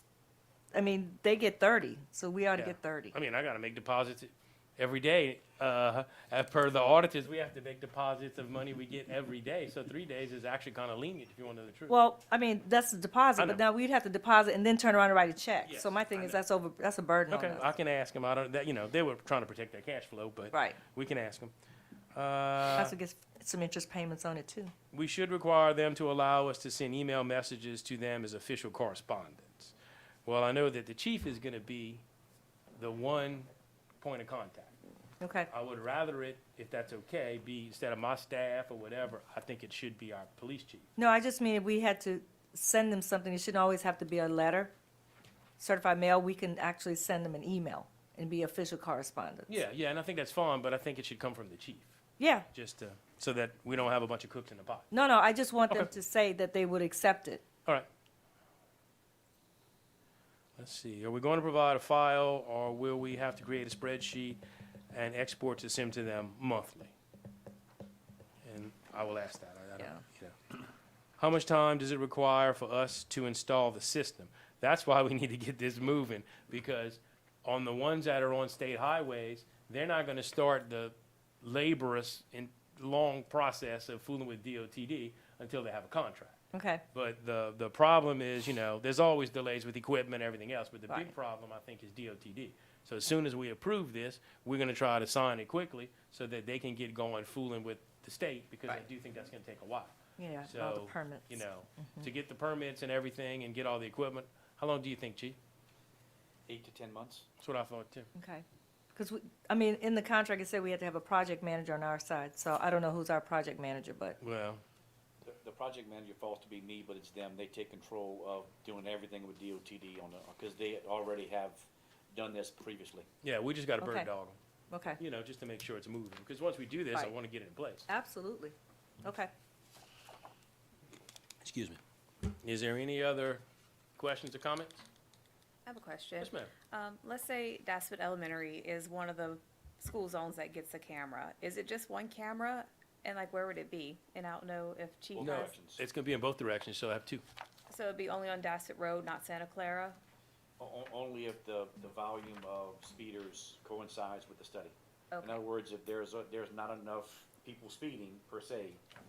I mean, they get thirty, so we ought to Yeah. get thirty. I mean, I gotta make deposits every day. Uh, as per the auditors, we have to make deposits of money we get every day. So three days is actually kinda lenient, if you wanna know the truth. Well, I mean, that's the deposit, I but know. now we'd have to deposit and then turn around and write a check. Yes, So my I thing is, know. that's over, that's a burden on Okay, us. I can ask them. I don't, that, you know, they were trying to protect their cash flow, but Right. we can ask them. That's what gets some interest payments on it too. we should require them to allow us to send email messages to them as official correspondence. Well, I know that the chief is gonna be the one point of contact. Okay, I would rather it, if that's okay, be instead of my staff or whatever, I think it should be our police chief. no, I just mean if we had to send them something, it shouldn't always have to be a letter. Certified mail, we can actually send them an email and be official correspondence. Yeah, yeah, and I think that's fine, but I think it should come from the chief, Yeah, just to, so that we don't have a bunch of cooks in the pot. no, no, I just want them Okay. to say that they would accept it. All right. Let's see, are we going to provide a file, or will we have to create a spreadsheet and export this into them monthly? And I will ask that, I, I don't, Yeah. you know. How much time does it require for us to install the system? That's why we need to get this moving, because on the ones that are on state highways, they're not gonna start the laborious and long process of fooling with DOTD until they have a contract. Okay, But the, the problem is, you know, there's always delays with equipment and everything else, but the big Right. problem, I think, is DOTD. So as soon as we approve this, we're gonna try to sign it quickly so that they can get going fooling with the state, because I Right. do think that's gonna take a while. yeah, all the So, permits. Mm-hmm. you know, to get the permits and everything and get all the equipment, how long do you think, Chief? eight to ten months. That's what I thought too. Okay, because we, I mean, in the contract, it said we had to have a project manager on our side, so I don't know who's our project manager, but, Well, The, the project manager falls to be me, but it's them. They take control of doing everything with DOTD on the, because they already have done this previously. yeah, we just gotta bird Okay. dog 'em, okay, you know, just to make sure it's moving, because once we do this, I Right. wanna get it in place. absolutely, okay. Excuse me. Is there any other questions or comments? I have a question. Yes, ma'am. Um, let's say Dassett Elementary is one of the school zones that gets a camera. Is it just one camera? And like, where would it be? And I don't know if Chief Both No. has, directions. It's gonna be in both directions, so I have two. so it'd be only on Dassett Road, not Santa Clara? O- o- Only if the, the volume of speeders coincides with the study. In Okay. other words, if there's, a- there's not enough people speeding per se,